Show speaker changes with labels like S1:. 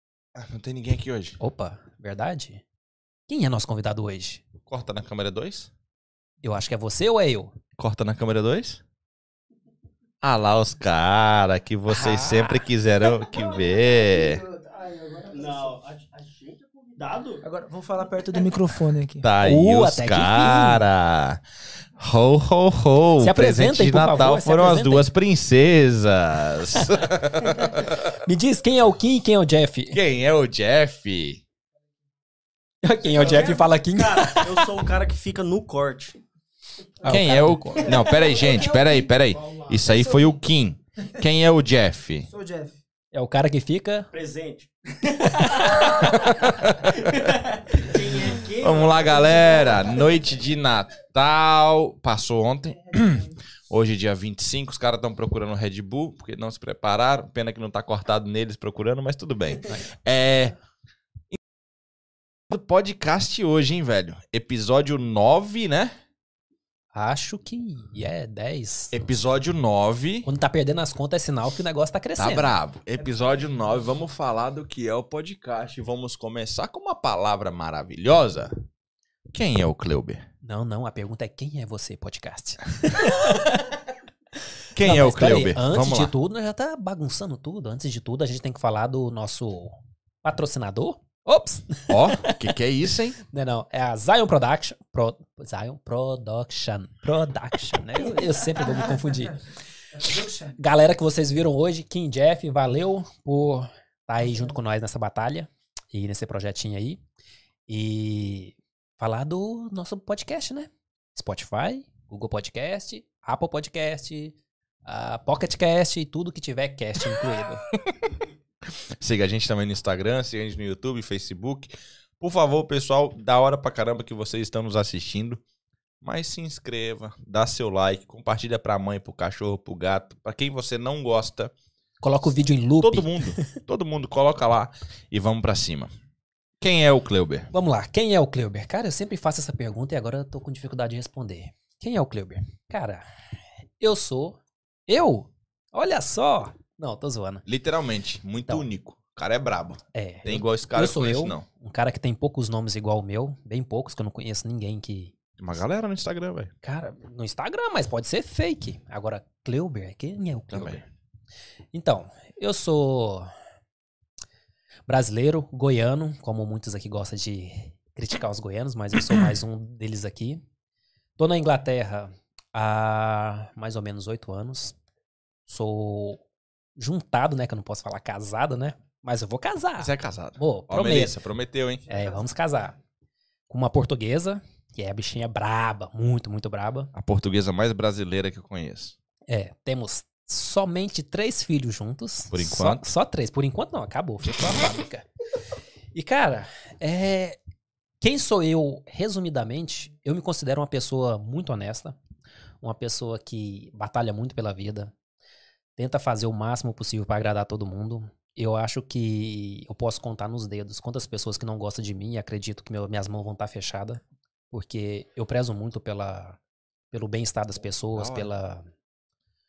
S1: Ah, não tem ninguém aqui hoje.
S2: Opa, verdade? Quem é nosso convidado hoje?
S1: Corta na câmera 2?
S2: Eu acho que é você ou é eu?
S1: Corta na câmera 2? Ah lá os caras que vocês sempre quiseram que ver.
S3: Não, a, a gente é convidado?
S4: Agora, vamos falar perto do microfone aqui.
S1: Tá aí
S2: Uh,
S1: os cara. Ho, ho, ho.
S2: Se
S1: O presente
S2: apresentem,
S1: de
S2: por
S1: Natal
S2: favor,
S1: foram as duas princesas.
S2: Me diz quem é o Kim e quem é o Jeff.
S1: Quem é o Jeff?
S2: Quem é o Jeff fala Kim.
S3: Cara, eu sou o cara que fica no corte.
S2: Ah,
S1: Quem é o. Não, peraí, gente, peraí, peraí. Isso aí foi o Kim. Quem é o Jeff?
S4: Sou o Jeff.
S2: É o cara que fica.
S3: Presente. quem é?
S1: Vamos lá, galera. Noite de Natal. Passou ontem. Hoje, dia 25, os caras estão procurando Red Bull, porque não se prepararam. Pena que não tá cortado neles procurando, mas tudo bem. É. Podcast hoje, hein, velho? Episódio 9, né?
S2: Acho que é 10.
S1: Episódio 9.
S2: Quando tá perdendo as contas é sinal que o negócio tá
S1: Tá
S2: crescendo.
S1: brabo. Episódio 9, vamos falar do que é o podcast. Vamos começar com uma palavra maravilhosa. Quem é o Kleuber?
S2: Não, não, a pergunta é quem é você, podcast?
S1: Quem
S2: Não,
S1: é o Kleuber?
S2: Antes
S1: Vamos
S2: de
S1: lá.
S2: tudo, nós já tá bagunçando tudo. Antes de tudo, a gente tem que falar do nosso patrocinador. Ops!
S1: Ó, o que, que é isso, hein?
S2: Não, não, é a Zion Production. Pro, Zion Production. Production, né? Eu, eu sempre vou me confundir. Galera que vocês viram hoje, Kim Jeff, valeu por estar aí junto com nós nessa batalha e nesse projetinho aí. E falar do nosso podcast, né? Spotify, Google Podcast, Apple Podcast, a Pocket Cast e tudo que tiver cast incluído.
S1: Siga a gente também no Instagram, siga a gente no YouTube, Facebook. Por favor, pessoal, da hora pra caramba que vocês estão nos assistindo. Mas se inscreva, dá seu like, compartilha pra mãe, pro cachorro, pro gato, pra quem você não gosta.
S2: Coloca o vídeo em loop.
S1: Todo mundo, todo mundo coloca lá e vamos pra cima. Quem é o Kleuber?
S2: Vamos lá, quem é o Kleuber? Cara, eu sempre faço essa pergunta e agora eu tô com dificuldade de responder. Quem é o Kleuber? Cara, eu sou. Eu? Olha só! Não, tô zoando.
S1: Literalmente, muito
S2: Então.
S1: único. O cara é brabo.
S2: É.
S1: Tem
S2: eu-
S1: igual esse cara
S2: eu
S1: que
S2: sou
S1: conheço,
S2: eu.
S1: não.
S2: Um cara que tem poucos nomes igual o meu, bem poucos, que eu não conheço ninguém que.
S1: Tem uma galera no Instagram, velho.
S2: Cara, no Instagram, mas pode ser fake. Agora, Kleuber, quem é o Kleuber?
S1: Também.
S2: Então, eu sou brasileiro, goiano, como muitos aqui gostam de criticar os goianos, mas eu sou mais um deles aqui. Tô na Inglaterra há mais ou menos oito anos. Sou juntado, né? Que eu não posso falar casado, né? Mas eu vou casar.
S1: Você é casado. Ó,
S2: prometo.
S1: Melissa, prometeu, hein?
S2: É, vamos casar. Com uma portuguesa, que é a bichinha braba, muito, muito braba.
S1: A portuguesa mais brasileira que eu conheço.
S2: É, temos somente três filhos juntos.
S1: Por
S2: Só-
S1: enquanto.
S2: Só, três. Por enquanto não, acabou. Fechou a fábrica. E, cara, é... quem sou eu, resumidamente, eu me considero uma pessoa muito honesta. Uma pessoa que batalha muito pela vida. Tenta fazer o máximo possível para agradar todo mundo. Eu acho que eu posso contar nos dedos quantas pessoas que não gostam de mim e acredito que meu- minhas mãos vão estar fechadas. Porque eu prezo muito pela, pelo bem-estar das pessoas,
S1: hora.
S2: pela.